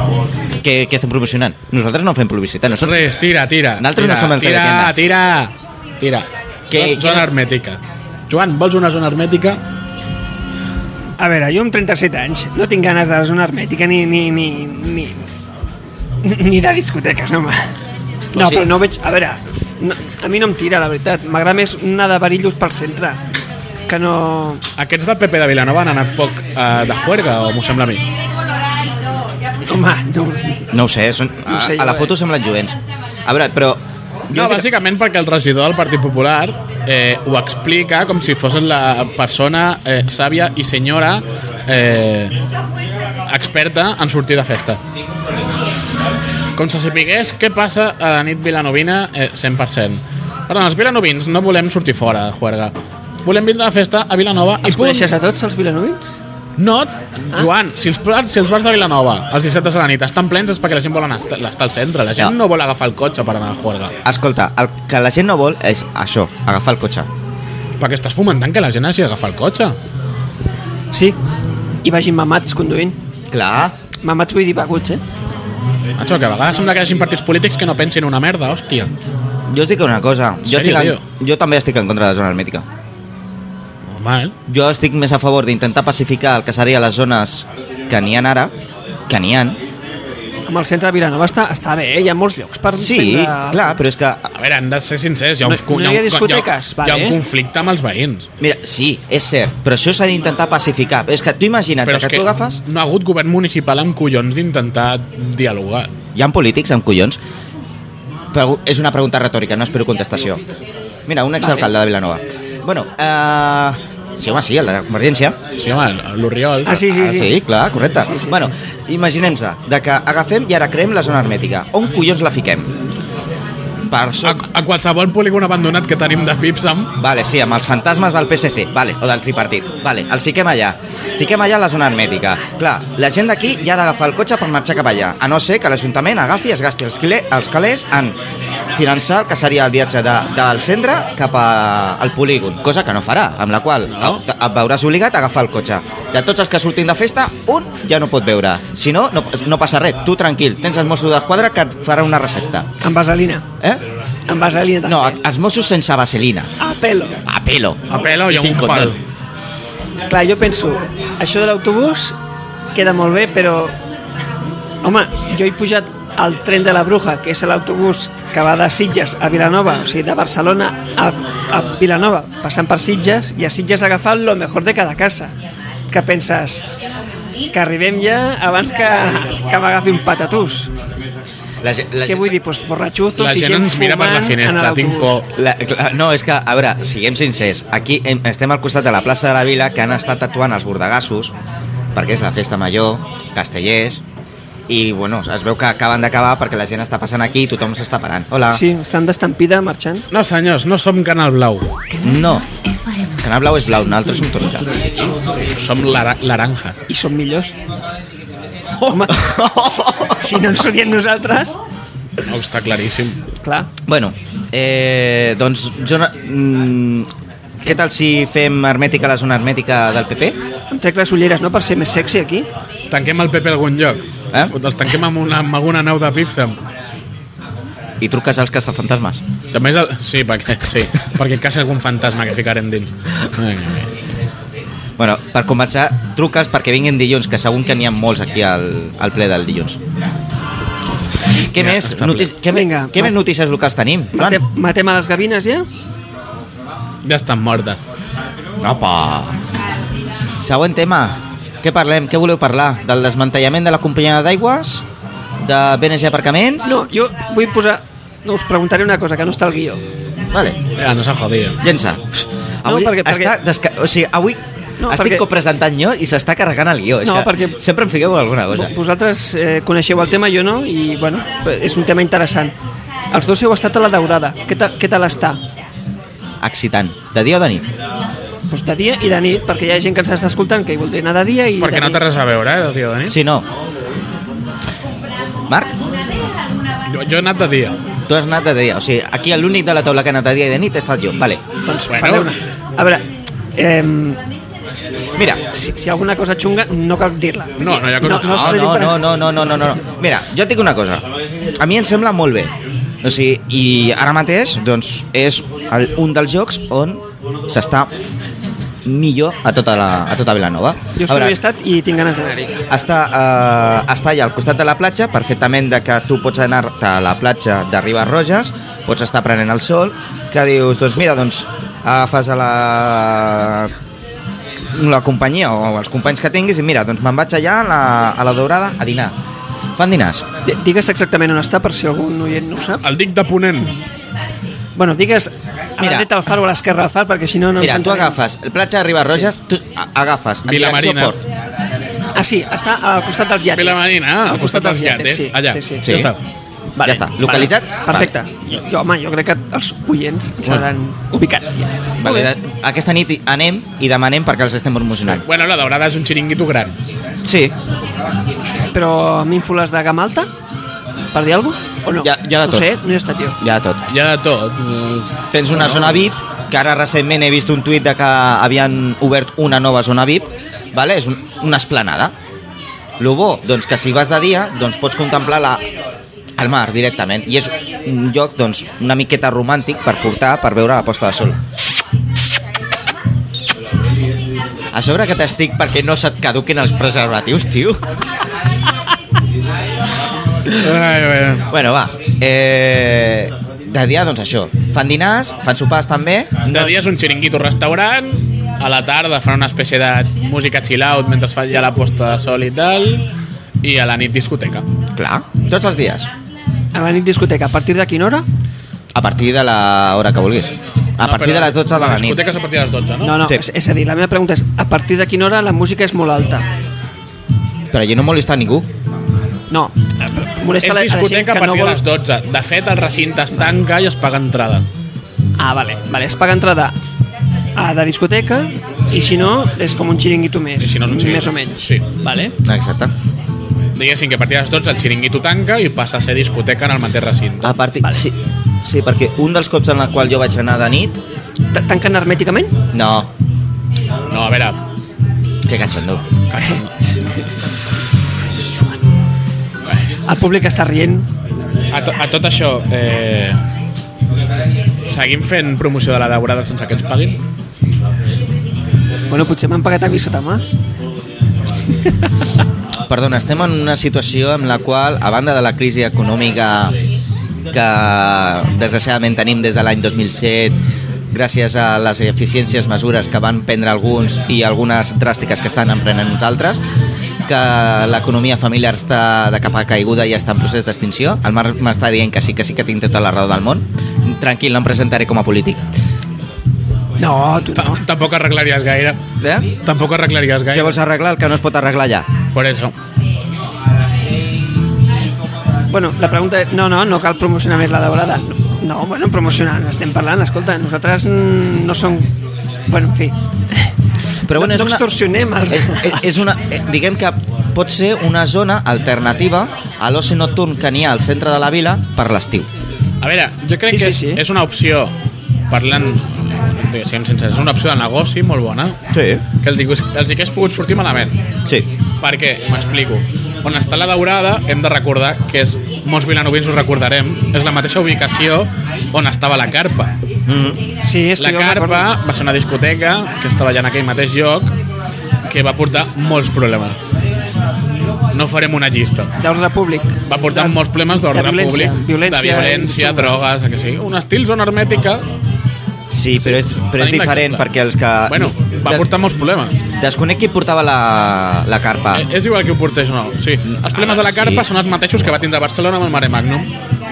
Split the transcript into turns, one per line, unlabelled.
Què, què estem promocionant? Nosaltres no fem publicitat. Nosaltres...
Res, tira, tira.
Nosaltres
tira,
no som el
Tira,
Teletienda.
tira, tira.
Què-
Zona- zona
quina-
hermètica. Joan, vols una zona hermètica?
A veure, jo amb 37 anys no tinc ganes de la zona hermètica ni, ni, ni, ni, ni de discoteques, home. No,
sí.
però no veig... A veure, no, a mi no em tira, la veritat. M'agrada més una de varillos pel centre, que no...
Aquests del PP de Vilanova han anat poc eh, de juerga, o m'ho sembla a mi?
Home, no...
No ho sé, són, a,
No ho sé jo,
a la
eh.
foto semblen jovents. A veure, però...
No,
sé que-
bàsicament perquè el regidor del Partit Popular eh, ho explica com si fos la persona eh, sàvia i senyora eh, experta en sortir de festa. Com si sapigués què passa a la nit vilanovina eh, 100%. Perdó, els vilanovins no volem sortir fora de juerga. Volem vindre a la festa a Vilanova i
Els
punt.
coneixes a tots, els vilanovins?
No, Joan, si els, bars- si els bars de Vilanova els dissabtes a la nit estan plens és perquè la gent vol anar a estar estar al centre. La gent
Ja.
no vol agafar el cotxe per anar a juerga.
Escolta, el que la gent no vol és això, agafar el cotxe.
Perquè estàs fomentant que la gent hagi d'agafar el cotxe.
Sí. I vagin mamats conduint.
Clar.
Mamats vull dir beguts, eh?
Això, que a vegades sembla que hi hagi partits polítics que no pensin una merda, hòstia.
Jo us dic una cosa. Jo,
Sèrio,
estic en, jo també estic en contra de la zona hermètica.
Normal.
Jo estic més a favor d'intentar pacificar el que seria les zones que n'hi ha ara, que n'hi ha.
Amb el centre de Vilanova està, està bé, eh? Hi ha molts llocs per...
Sí,
prendre-
clar, però és que...
A veure, hem de ser sincers, hi ha un,
No- no hi ha discoteques,
hi ha, hi ha
vale.
un conflicte amb els veïns.
Mira, sí, és cert, però això s'ha d'intentar pacificar. És que tu imagina't
Però
que,
és
que tu agafes...
no ha hagut govern municipal amb collons d'intentar dialogar.
Hi ha polítics amb collons? Però és una pregunta retòrica, no espero contestació. Mira, un exalcalde de Vilanova. Bueno, eh, Sí, home, sí, el de Convergència.
Sí, home, l'Oriol.
Ah, sí, sí,
Ah,
sí.
sí, clar, correcte. Bueno, imaginem-se de que agafem i ara creem la zona hermètica. On collons la fiquem? Per
A,
sota...
a qualsevol polígon abandonat que tenim de Pipsam,
Vale, sí, amb els fantasmes del PSC, vale, o del tripartit. Vale, els fiquem allà. Fiquem allà a la zona hermètica. Clar, la gent d'aquí ja ha d'agafar el cotxe per marxar cap allà, a no ser que l'Ajuntament agafi i es gasti els, cle- els calés en finançar el que seria el viatge de, del centre cap a, al polígon, cosa que no farà, amb la qual
No.
et, et veuràs obligat a agafar el cotxe. De tots els que surtin de festa, un ja no pot veure. Si no, no, no passa res, tu tranquil, tens els Mossos d'Esquadra que et farà una recepta.
Amb vaselina.
Eh?
Amb vaselina també.
No, els Mossos sense vaselina.
A pelo.
A pelo.
a pelo hi ha
I sin
un pal.
condón.
Clar, jo penso, això de l'autobús queda molt bé, però... Home, jo he pujat al tren de la Bruja, que és l'autobús que va de Sitges a Vilanova, o sigui, de Barcelona a, a Vilanova, passant per Sitges, i a Sitges agafant lo mejor de cada casa. Que penses que arribem ja abans que, que m'agafi un patatús.
La, ge- la
Què
gent-
vull dir? Pues borratxuzos
La
i
gent
gent
ens mira per la
fumant en
finestra, tinc
l'autobús.
por.
La, clar, no, és que, a veure, siguem sincers, aquí hem, estem al costat de la plaça de la Vila que han estat actuant els bordegassos, perquè és la festa major, castellers, i bueno, es veu que acaben d'acabar perquè la gent està passant aquí i tothom s'està parant. Hola.
Sí, estan d'estampida marxant.
No, senyors, no som Canal Blau.
No,
FM.
Canal Blau és blau, nosaltres som taronja.
Som lara- laranjas.
i som millors.
Oh!
Home, si no ens odien nosaltres...
No, està claríssim.
Clar,
Bueno, eh, doncs jo... no- Mm, què tal si fem hermètica la zona hermètica del PP?
em trec les ulleres, no?, per ser més sexy aquí.
Tanquem el PP a algun lloc.
Eh?
Eh? Els tanquem amb, una, amb alguna nau de Pipsam.
I truques als castafantasmes.
I A més, el... sí, perquè, sí, perquè en cas hi ha algun fantasma que ficarem dins. Ai, ai, ai.
Bueno, per començar, truques perquè vinguin dilluns, que segur que n'hi ha molts aquí al, al ple del dilluns. Què
Ja,
més?
està
Notic... Què, Vinga,
Vinga,
què
va.
més notícies locals tenim? Joan?
Matem, matem a les gavines, ja?
Ja estan mortes.
Apa! Següent tema. Què parlem? Què voleu parlar? Del desmantellament de la companyia d'aigües? De BNG Aparcaments?
No, jo vull posar... No, us preguntaré una cosa, que no està al guió.
Vale,
Ja, no s'ha jodido.
llença. Avui,
perquè- perquè-
està desca... o sigui, avui
No,
estic
perquè-
copresentant jo i s'està carregant el guió. És
No,
que
perquè-
Sempre em fiqueu alguna cosa.
Vo- Vosaltres eh, coneixeu el tema, jo no, i, bueno, és un tema interessant. Els dos heu estat a la daurada. Què tal, què tal està?
Excitant. De dia o de nit?
Pues de dia i de nit, perquè hi ha gent que ens està escoltant que hi voldria anar de dia i
Perquè
de
no té
nit.
res a veure, eh, tio Dani?
Sí, no. Marc,
Jo, jo he anat de dia.
tu has anat de dia. O sigui, aquí l'únic de la taula que ha anat de dia i de nit he estat jo. Vale.
Doncs,
Bueno.
bueno. A veure, eh,
Mira,
si, si hi ha alguna cosa xunga, no cal dir-la.
No, no hi ha cosa
es
no,
pot dir
no,
per-
no, no, no, no, no, no. Mira, jo et dic una cosa. A mi em sembla molt bé. O sigui, i ara mateix, doncs, és el, un dels jocs on s'està millor a tota, la, a tota Vilanova.
Jo
A
solo
veure,
hi he estat i tinc ganes d'anar-hi.
està, eh, està allà al costat de la platja, perfectament de que tu pots anar a la platja de Ribes Roges, pots estar prenent el sol, que dius, doncs mira, doncs agafes a la la companyia o els companys que tinguis i mira, doncs me'n vaig allà a la, a la Daurada a dinar. Fan dinars.
D- Digues exactament on està, per si algun oient no ho sap.
El dic de Ponent.
Bueno, digues a
Mira.
la dreta del far o a l'esquerra del far, perquè si no... no ens
Mira, tu
entenem.
agafes el platja de Ribes Roges, tu a- agafes en
Vilamarina.
direcció Port.
Ah, sí, està al costat dels iates.
Pela Marina, ah, al costat dels iates.
Sí,
Allà.
Sí, sí.
Ja
Sí.
està.
Ja està, localitzat?
Perfecte. Jo, home, jo crec que els oients ens hauran ubicat. Ja.
Vale, de, aquesta nit hi anem i demanem perquè els estem promocionant.
Bueno, la daurada és un xiringuito gran.
Sí,
Però m'infoles de gamma alta? Per dir alguna cosa? O no?
Ja- ja de
no
tot.
sé, no hi he estat jo.
ja tot.
Hi ha de tot. Eh,
Tens una zona VIP, que ara recentment he vist un tuit de que havien obert una nova zona VIP, vale? és un, una esplanada. Lo bo, doncs que si vas de dia, doncs pots contemplar la, el mar directament. I és un lloc doncs, una miqueta romàntic per portar per veure la posta de sol. A sobre que t'estic perquè no se't caduquin els preservatius, tio.
Ai, bueno.
Bueno, va. Eh, de dia, doncs això. Fan dinars, fan sopars també.
De dia és un xiringuito restaurant, a la tarda fan una espècie de música chill out mentre es fa ja la posta de sol i tal, i a la nit discoteca.
Clar, tots els dies.
A la nit discoteca, a partir de quina hora?
A partir de la hora que vulguis. A partir de les 12 de la
Les
nit.
discoteques a partir de les 12, no?
No, no,
Sí.
és, és a dir, la meva pregunta és, a partir de quina hora la música és molt alta?
Però allí no molesta a ningú.
No,
Eh, És
molesta la, a la gent
discoteca
que
a
no
partir de
vol...
les 12. De fet, el recinte es tanca i es paga entrada.
Ah, vale, vale, es paga entrada a la discoteca i si no és com un xiringuito més,
I si no és un
més
xiringuito.
o menys.
Sí.
Vale.
Exacte.
Diguéssim que a partir de les 12 el xiringuito tanca i passa a ser discoteca en el mateix recinte.
A partir... Vale. Sí, sí, perquè un dels cops en el qual jo vaig anar de nit...
Ta- Tanquen hermèticament?
No,
No, a veure,
que cachondo.
El públic està rient.
a, to, a tot això, eh, seguim fent promoció de la daurada sense que ens paguin?
Bueno, potser m'han pagat a mi sota mà.
Perdona, estem en una situació en la qual, a banda de la crisi econòmica que desgraciadament tenim des de l'any 2007, gràcies a les eficiències mesures que van prendre alguns i algunes dràstiques que estan emprenent uns altres, que l'economia familiar està de capa caiguda i està en procés d'extinció. El Marc m'està dient que sí, que sí que tinc tota la raó del món. Tranquil, no em presentaré com a polític.
No, tu
Ta-
no.
Tampoc arreglaries gaire.
Eh?
Tampoc arreglaries
Què
gaire.
vols arreglar? El que no es pot arreglar ja.
Por eso.
Bueno, la pregunta és... No, no, no cal promocionar més la daurada. No, bueno, promocionar, estem parlant, escolta, nosaltres mm, no som... Bueno, en fi.
Però bueno,
no,
és
no
una-
extorsionem els...
és, és- és una, eh, diguem que pot ser una zona alternativa a l'oci nocturn que n'hi ha al centre de la vila per l'estiu.
A veure, jo crec
Sí,
que
sí,
és,
sí.
és una opció, parlant, diguéssim, sense, és una opció de negoci molt bona,
Sí,
que els, hi- els hi hagués pogut sortir malament.
sí.
Perquè, m'explico, on està la Daurada hem de recordar que és, molts vilanovins ho recordarem, és la mateixa ubicació on estava la Carpa.
Sí, és que
La
jo recordo-
Carpa va ser una discoteca que estava allà en aquell mateix lloc que va portar molts problemes. No farem una llista.
d'ordre públic.
Va portar
De-
molts problemes d'ordre
de violència,
públic,
violència,
de violència,
i-
drogues, eh, que sí. Un estil zona hermètica
Sí, però és, però és
Tenim
diferent
l'exemple.
perquè els que...
Bueno, va
de-
portar molts problemes.
Desconec qui portava la, la carpa.
Eh, És igual que ho portés o no. Sí. Els problemes de la
Ah. sí.
carpa són els mateixos que va tindre Barcelona amb el Mare Magnum. eh.